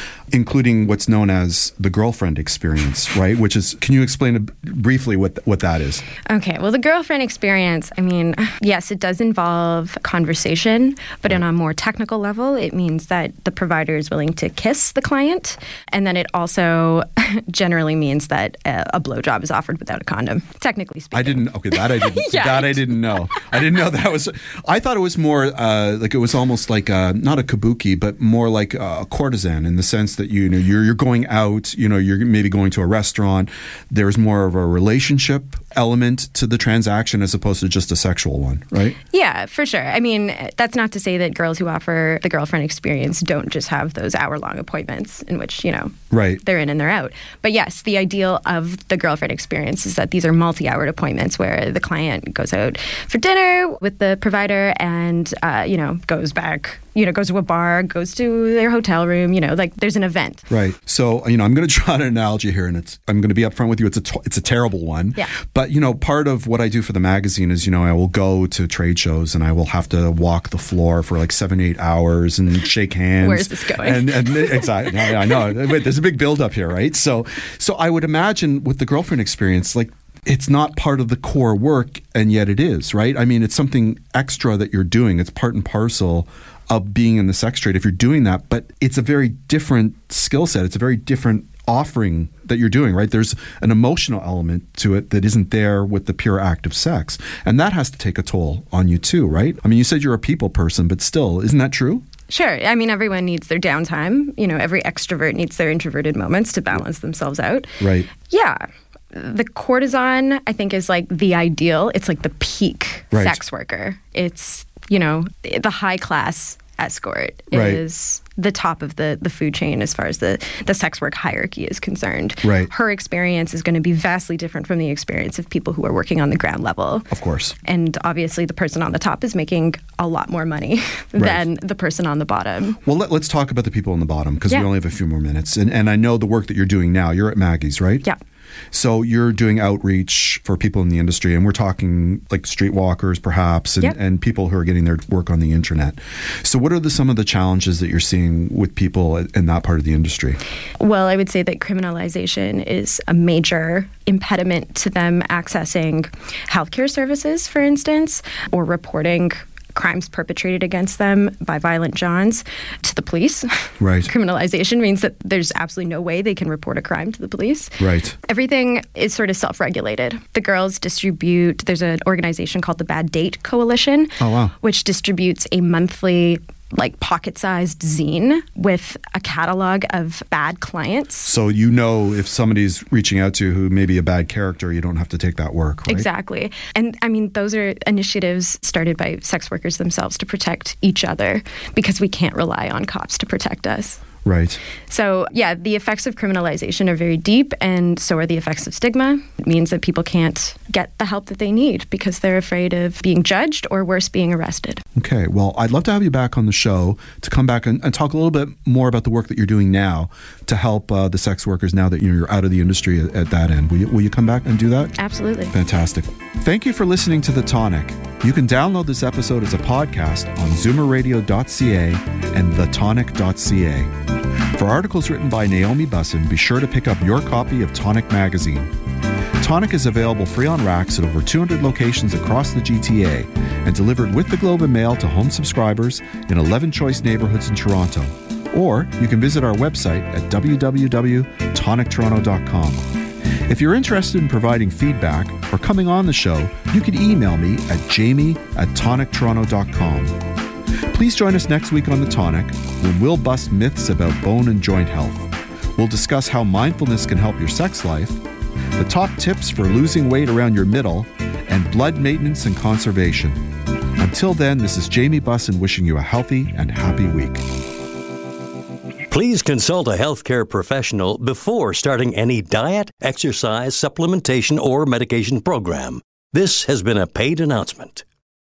including what's known as the girlfriend experience, right? Which is, can you explain briefly what what that is? Okay, well, the girlfriend experience, I mean, yes, it does involve conversation, but on a more technical level, it means that the provider is willing to kiss the client. And then it also generally means that a, a blowjob is offered without a condom, technically speaking. I didn't. Okay, that I didn't. Yeah. That I didn't know. I didn't know that was. I thought it was more uh, like it was almost like uh not a kabuki, but more like a courtesan in the sense that you know you're you're going out. You know, you're maybe going to a restaurant. There's more of a relationship element to the transaction as opposed to just a sexual one, right? Yeah, for sure. I mean, that's not to say that girls who offer the girlfriend experience don't just have those hour long appointments in which, you know, Right. they're in and they're out. But yes, the ideal of the girlfriend experience is that these are multi hour appointments where the client goes out for dinner with the provider and, uh, you know, goes back, you know, goes to a bar, goes to their hotel room, you know, like there's an event. Right. So you know, I'm going to draw an analogy here, and it's I'm going to be upfront with you. It's a t- it's a terrible one. Yeah. But you know, part of what I do for the magazine is you know I will go to trade shows and I will have to walk the floor for like seven eight hours and shake hands. Where's this going? And, and exactly, I I know. Wait, there's a big build up here, right? So so I would imagine with the girlfriend experience, like. It's not part of the core work, and yet it is, right? I mean, it's something extra that you're doing. It's part and parcel of being in the sex trade if you're doing that, but it's a very different skill set. It's a very different offering that you're doing, right? There's an emotional element to it that isn't there with the pure act of sex. And that has to take a toll on you too, right? I mean, you said you're a people person, but still, isn't that true? Sure. I mean, everyone needs their downtime. You know, every extrovert needs their introverted moments to balance themselves out. Right. Yeah. The courtesan, I think, is like the ideal. It's like the peak Right. sex worker. It's, you know, the high class escort Right. is the top of the, the food chain as far as the, the sex work hierarchy is concerned. Right. Her experience is going to be vastly different from the experience of people who are working on the ground level. Of course. And obviously, the person on the top is making a lot more money than the person on the bottom. Well, let, us talk about the people on the bottom because Yeah. we only have a few more minutes. And, and I know the work that you're doing now. You're at Maggie's, right? Yeah. So you're doing outreach for people in the industry, and we're talking like streetwalkers, perhaps, and, Yep. and people who are getting their work on the internet. So, what are the, some of the challenges that you're seeing with people in that part of the industry? Well, I would say that criminalization is a major impediment to them accessing healthcare services, for instance, or reporting crimes perpetrated against them by violent Johns to the police. Right. Criminalization means that there's absolutely no way they can report a crime to the police. Right. Everything is sort of self regulated. The girls distribute, there's an organization called the Bad Date Coalition, Oh, wow. which distributes a monthly like pocket-sized zine with a catalog of bad clients So you know if somebody's reaching out to you who may be a bad character, you don't have to take that work, right? Exactly. And I mean, those are initiatives started by sex workers themselves to protect each other because we can't rely on cops to protect us. Right. So, yeah, the effects of criminalization are very deep, and so are the effects of stigma. It means that people can't get the help that they need because they're afraid of being judged or worse, being arrested. Okay. Well, I'd love to have you back on the show to come back and, and talk a little bit more about the work that you're doing now to help uh, the sex workers now that you know, you're out of the industry at, at that end. Will you, will you come back and do that? Absolutely. Fantastic. Thank you for listening to The Tonic. You can download this episode as a podcast on zoomerradio.ca and thetonic.ca. For articles written by Naomi Bussin, be sure to pick up your copy of Tonic Magazine. Tonic is available free on racks at over 200 locations across the GTA and delivered with the Globe and Mail to home subscribers in 11 choice neighborhoods in Toronto. Or you can visit our website at www.tonictoronto.com. If you're interested in providing feedback or coming on the show, you can email me at jamie at tonictoronto.com. Please join us next week on The Tonic when we'll bust myths about bone and joint health. We'll discuss how mindfulness can help your sex life, the top tips for losing weight around your middle, and blood maintenance and conservation. Until then, this is Jamie Bussin wishing you a healthy and happy week. Please consult a healthcare professional before starting any diet, exercise, supplementation, or medication program. This has been a paid announcement.